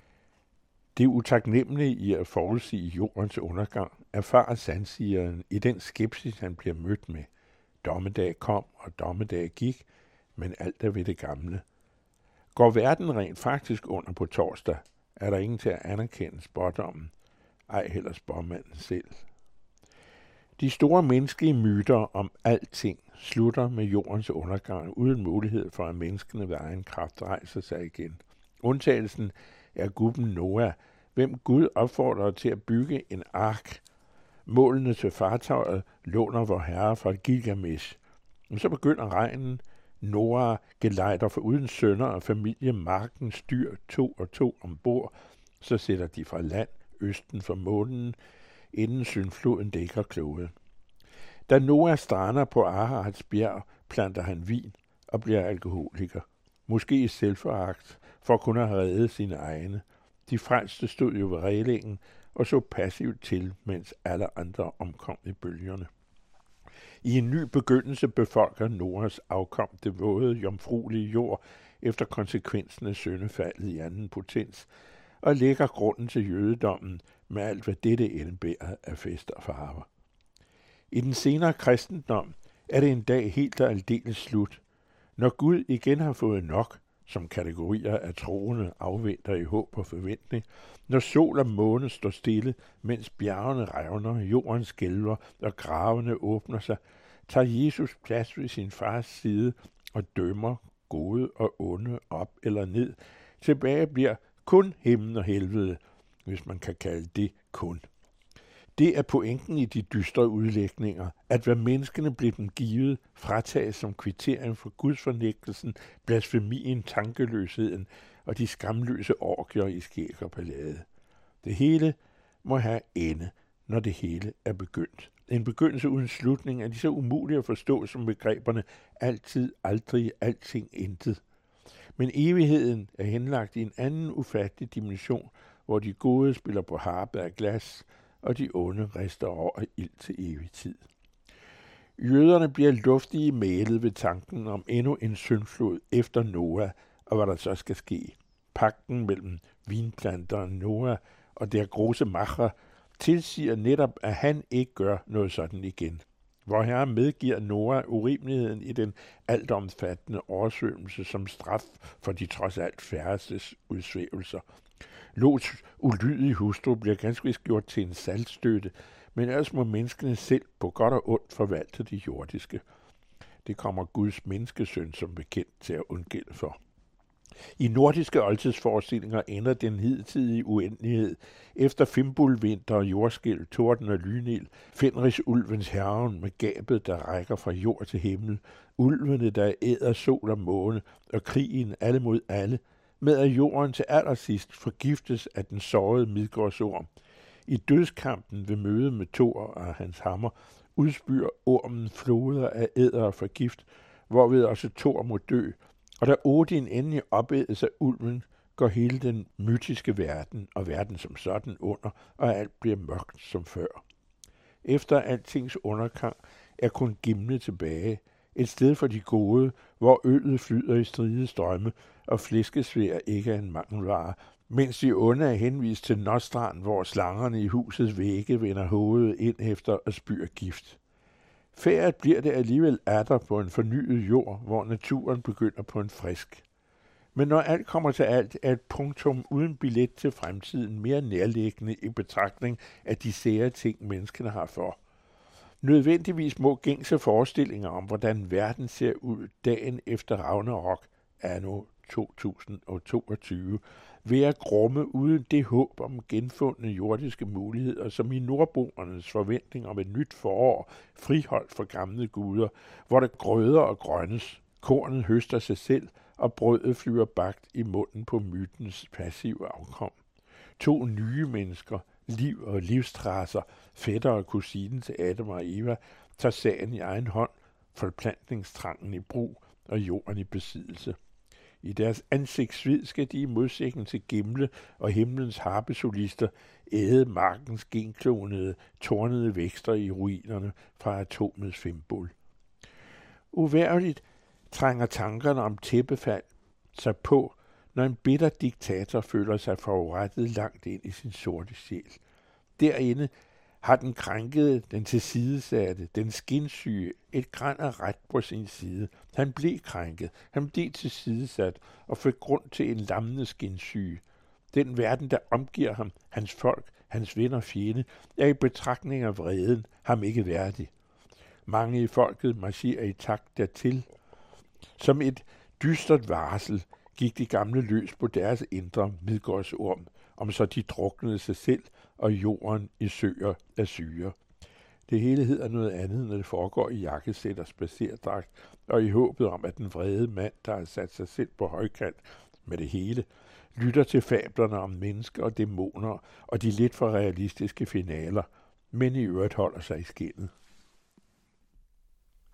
Det utaknemmelige i at forudsige jordens undergang erfarer sandsigeren i den skepsis, han bliver mødt med. Dommedag kom, og dommedag gik, men alt er ved det gamle. Går verden rent faktisk under på torsdag, er der ingen til at anerkende spådommen, ej heller spåmanden selv. De store menneskelige myter om alting slutter med jordens undergang uden mulighed for, at menneskene ved egen kraft rejser sig igen. Undtagelsen er gubben Noah, hvem Gud opfordrer til at bygge en ark. Målene til fartøjet låner vor herre fra Gilgamesh. Men så begynder regnen. Noah gelejder for uden sønner og familie marken styr to og to ombord. Så sætter de fra land østen for månen, inden syndfloden dækker kloden. Da Noah strander på Ararats bjerg, planter han vin og bliver alkoholiker. Måske i selvforagt, for at kunne have reddet sine egne. De franske stod jo ved reglingen og så passivt til, mens alle andre omkom i bølgerne. I en ny begyndelse befolker Noras afkom det våde, jomfruelige jord efter konsekvensen af søndefaldet i anden potens, og lægger grunden til jødedommen med alt, hvad dette indebærer af fest og farver. I den senere kristendom er det en dag helt og aldeles slut. Når Gud igen har fået nok, som kategorier af troende afventer i håb og forventning, når sol og måne står stille, mens bjergene revner, jorden skælver og gravene åbner sig, tager Jesus plads ved sin fars side og dømmer gode og onde op eller ned. Tilbage bliver kun himlen og helvede, hvis man kan kalde det kun. Det er pointen i de dystre udlægninger, at hvad menneskene blev dem givet, fratages som kvittering for gudsfornægtelsen, blasfemien, tankeløsheden og de skamløse orgier i skæg og ballade. Det hele må have ende, når det hele er begyndt. En begyndelse uden slutning er lige så umuligt at forstå som begreberne altid, aldrig, alting, intet. Men evigheden er henlagt i en anden ufattelig dimension, hvor de gode spiller på harpe af glas, og de onde rister over ild til evig tid. Jøderne bliver luftige malet ved tanken om endnu en syndflod efter Noah, og hvad der så skal ske. Pakten mellem vinplanteren Noah og der grose macher tilsiger netop, at han ikke gør noget sådan igen. Hvor herre medgiver Noah urimeligheden i den altomfattende oversvømmelse som straf for de trods alt færreste udsvævelser – Lots ulydige hustru bliver ganske vist gjort til en saltstøtte, men ellers må menneskene selv på godt og ondt forvalte de jordiske. Det kommer Guds menneskesøn som bekendt til at undgælde for. I nordiske oldtidsforestillinger ender den hidtidige uendelighed efter fimbulvinter og jordskæld, torden og lynil, Fenris ulvens herren med gabet, der rækker fra jord til himmel, ulvene, der æder sol og måne, og krigen alle mod alle – med at jorden til allersidst forgiftes af den sårede midgårdsorm. I dødskampen ved møde med Thor og hans hammer udspyr ormen floder af æder og forgift, hvorved også Thor må dø, og da Odin endelig opædes af ulven, går hele den mytiske verden og verden som sådan under, og alt bliver mørkt som før. Efter altings undergang er kun Gimle tilbage, et sted for de gode, hvor øllet flyder i stride strømme, og flæskesvær ikke er en mangelvare, mens de onde er henvist til Nostrand, hvor slangerne i husets vægge vender hovedet ind efter at spyr gift. Færdet bliver det alligevel atter på en fornyet jord, hvor naturen begynder på en frisk. Men når alt kommer til alt, er et punktum uden billet til fremtiden mere nærliggende i betragtning af de sære ting, menneskene har for. Nødvendigvis må gængse forestillinger om, hvordan verden ser ud dagen efter Ragnarok, anno 2022 være grumme uden det håb om genfundne jordiske muligheder, som i nordboernes forventning om et nyt forår, friholdt for gamle guder, hvor der grøder og grønnes, kornet høster sig selv, og brødet flyver bagt i munden på mytens passive afkom. To nye mennesker, liv og livstrasser, fætter og kusinen til Adam og Eva, tager sagen i egen hånd, forplantningstrangen i brug og jorden i besiddelse. I deres ansigtsvid skal de i modsætning til Gimle og himlens harpesolister æde markens genklonede, tornede vækster i ruinerne fra atomets fimbul. Uværligt trænger tankerne om tæppefald sig på, når en bitter diktator føler sig forurettet langt ind i sin sorte sjæl. Derinde har den krænkede, den tilsidesatte, den skinsyge et græn af ret på sin side. Han blev krænket, han blev tilsidesat og fik grund til en lammende skinsyge. Den verden, der omgiver ham, hans folk, hans venner og fjende, er i betragtning af vreden ham ikke værdig. Mange i folket marcherer i takt dertil. Som et dystert varsel gik de gamle løs på deres indre midgårdsorm, om så de druknede sig selv og jorden i søer af syre. Det hele hedder noget andet, når det foregår i jakkesæt og spacerdragt, og i håbet om, at den vrede mand, der har sat sig selv på højkant med det hele, lytter til fablerne om mennesker og dæmoner og de lidt for realistiske finaler, men i øvrigt holder sig i skinnet.